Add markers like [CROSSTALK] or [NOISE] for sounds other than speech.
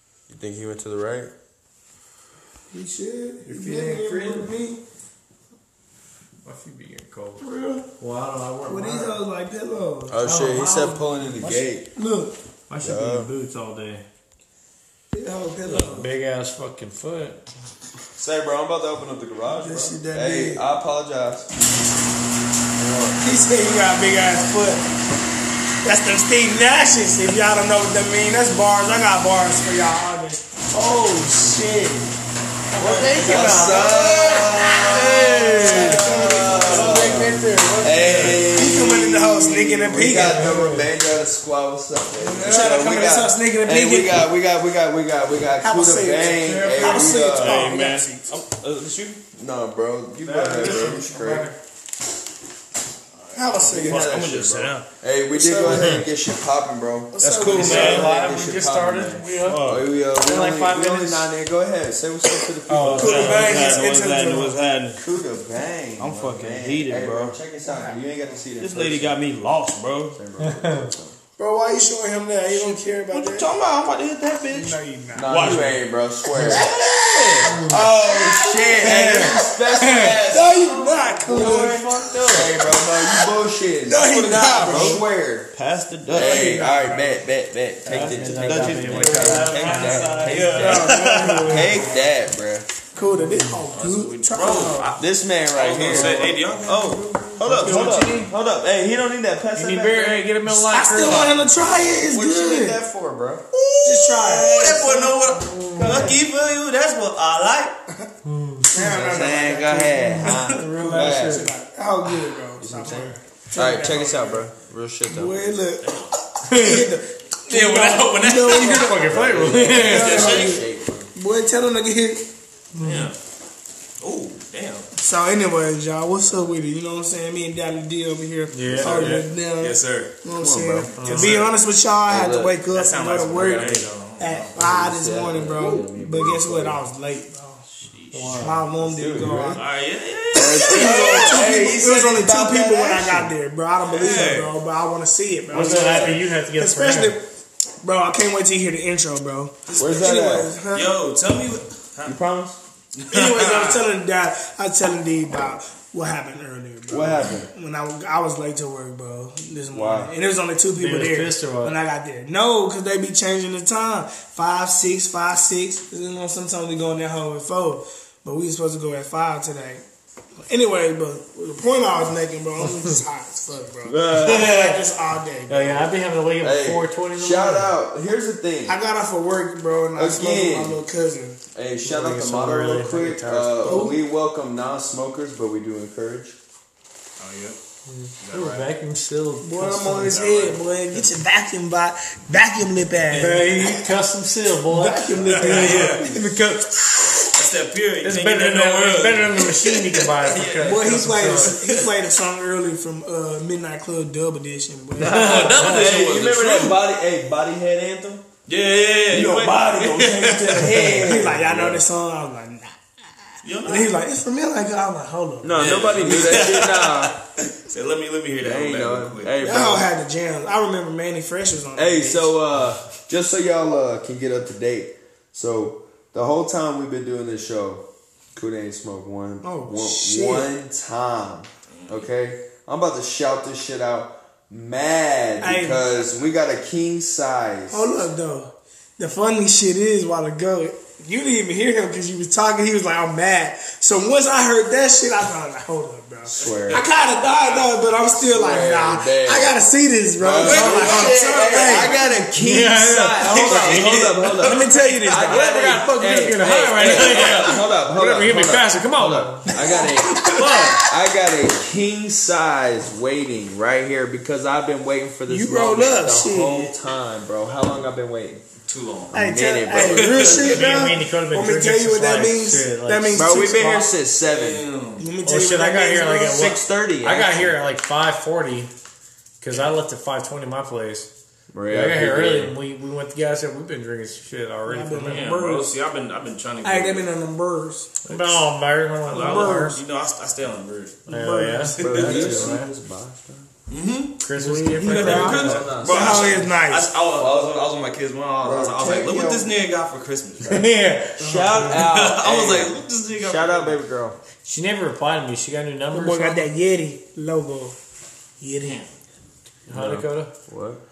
You think he went to the right? You should. If You you ain't ain't free. with me. My feet be getting cold. For real. Well, I don't know. I wear With mine. these hoes like pillows. Oh, shit, he wow. said pulling in the Why gate. Look, I should be Yeah. in boots all day. these hoes pillows. Big ass fucking foot. Say, bro, I'm about to open up the garage, That bro. shit that hey, big. I apologize. He said you got a big ass foot. That's them Steve Nashes. If y'all don't know what that mean, that's bars. I got bars for y'all. all day. Oh shit. Well, thank you. What's up? He Hey, coming in the house sneaking and we peeking. got the remainder of the squad. What's up, man? Shout out coming to us, nigga, the hey, we bigot. got, we got, we got, we got, we got Have a Kuda seat. Bang. Hey, Have a we seat. got, Oh, we got seats. uh, no, bro, you go ahead, bro. You straight. Have a seat. Fuck, I'm gonna just sit Hey, we did go ahead and get shit popping, bro. That's Cool, Just man. man. Live, Get we your get poppin', started. We up. Oh, we, uh, we In like only, five we only minutes. not there. Go ahead, say what's up to the people. Oh, Cool, man. It's- What's it's happening? a- What's happening? Kuda Bang. I'm my fucking man. heated, hey, bro. Check this out. You ain't got to see that. This lady got me lost, bro. Hey, [LAUGHS] bro. Bro, why you showing him that? He don't care about What you that. talking about? I'm about to hit that bitch. No, you not. Nah, Watch you me. ain't, bro. [LAUGHS] Swear. oh shit! Hey, this is [LAUGHS] special ass. No, you not, Boy, cool. fucked up. Hey, bro, no, you bullshitting. No, he Swear to not, God, bro. Swear. Pass the duck. Hey, all right, bet, bet, bet. Take that, take that, take that, take that, take that, take that, bro. Cool to this. Oh, good time. This man I right was gonna here. say, hey, do y'all got- Oh, hold up, hold up, hold up. Hey, he don't need that. Pass You that need back, beer? bro. Hey, get him in I line. still want him to try it. It's What you need good. that for, bro? Just try Oh, it. that boy know what. Lucky for you, that's what I like. Man, go ahead. [LAUGHS] huh? The real Bad. life shit. Like, How good, bro? Stop playing. All right, check this out, bro. Real shit though. Boy, look. [LAUGHS] Hit the- Yeah, when that, when that, You know what? Fucking flavor. [LAUGHS] Boy, tell them nigga hit. yeah. Oh, damn. So, anyways, y'all, what's up with it? You know what I'm saying? Me and Daddy D over here. Yeah, Sorry, yeah. down. Yes, sir. You know what I'm Come saying? on, to be honest with y'all, I had to look, wake up That and sounds go like to some work weird shit, though. at five this Yeah. morning, bro. But guess what? I was late, bro. My mom didn't go. All right, yeah, yeah, yeah. It was only two people when I got there, bro. I don't believe Hey. it, bro. But I want to see it, bro. What's that happen? You have to get a Especially, friend. bro. I can't wait to hear the intro, bro. Where's that Anyways, huh? Yo, tell me. what- at? You promise? Anyways, [LAUGHS] I was telling Dad, I was telling D about what happened earlier, bro. What happened? When I, I was late to work, bro, this morning, Why? and there was only two people was there pissed or what? when I got there. No, because they be changing the time, five, six, five, six. You know, sometimes we go in that home at four, but we were supposed to go at five today. Anyway, but the point I was making, bro, I'm just hot as fuck, bro. I've been [LAUGHS] like this all day. Oh, yeah, I've been having to wake up at Hey, 420 in the shout morning. out. Here's the thing. I got off of work, bro, and I smoked with my Again. little cousin. Hey, shout out it's to so Motto early, real quick. fucking Uh, we welcome non-smokers, but we do encourage. Oh, yeah. Ooh, vacuum sealed. Boy, I'm on his head, boy. Get your vacuum by vacuum lip ass. Hey, custom seal, boy. Vacuum [LAUGHS] lip ass. Because That's that period. it's It's better than, no that, it's world. [LAUGHS] better than the machine you can buy. For cu- Boy, he custom played seal. a, he played a song early from uh, Midnight Club Dub Edition. [LAUGHS] Boy. Oh, that one Hey, is you was the remember truth. that body? Hey, body head anthem. Yeah, yeah, yeah. You Your went- body gonna change [LAUGHS] He to the was head. like, y'all know this song? I was like, nah. You And he know? was like, it's from Midnight Club. I was like, hold up. No, nobody knew that Say, let me let me hear shit. Nah, that they ain't one back real know. quick. Hey, Y'all bro. had the jams. I remember Manny Fresh was on. that Hey, bitch. so uh, just so y'all uh, can get up to date, so the whole time we've been doing this show, Kuda ain't smoked one, Oh, one- shit. one time. Okay, I'm about to shout this shit out mad Hey. because we got a king size. hold up Oh, though. The funny shit is while ago, you didn't even hear him because you was talking. He was like, I'm mad. So once I heard that shit, I thought, like, hold up, bro. Swear. I kind of thought though, but I'm still like, Swear nah. down. I gotta see this, bro. Bro, So I'm like, shit, oh, hey, hey, I got a king Yeah, yeah. size. Hold up, hold up, hold up. Let me tell you this. I Bro. got forgot a- fucking hey, music in hey, the high right hey, now. hey, Hold up, hold up. Whatever, hit me hold up. faster. Come on. Hold up. I got a [LAUGHS] I got a king size waiting right here because I've been waiting for this You rolled up, moment the shit. whole time. Bro, how long I've been waiting? Too long. Hey, tell, minute, bro. hey, real shit, Me bro. and Manny could've been Let me drinking tell you what since, that like, means. shit, like, that means Bro, we've six been here o'clock. since seven. Damn. Let me tell Oh, you shit, what I got that here means, like bro. at Six thirty. I got here at like 5.40 because I left at 5.20 my place. I got here early and we, we went to the gas station. We've been drinking shit already. I've for been me. Damn, Birds. bro. See, I've been I've been trying to. Hey, go- they been on them birds. Come on, Barry. Come I on, love Barry. birds. You know, I, I stay on birds. Hell yeah. Bro, That's you it, see man. this box, bro? Christmas Mm-hmm. gift. You right never there. heard no. Christmas. Bro, I Somehow should- it's nice. I, I, was, I, was, I was with my kids. When I was, I was like, Bro, look what take this nigga got for [LAUGHS] Christmas. bro. Yeah. [LAUGHS] Shout Oh, out. [LAUGHS] I hey, was like, look what this nigga got. shout for out, baby girl. She never replied to me. She Oh, got a new number. That or boy got something? that Yeti logo. Yeti. Huh, Dakota? What?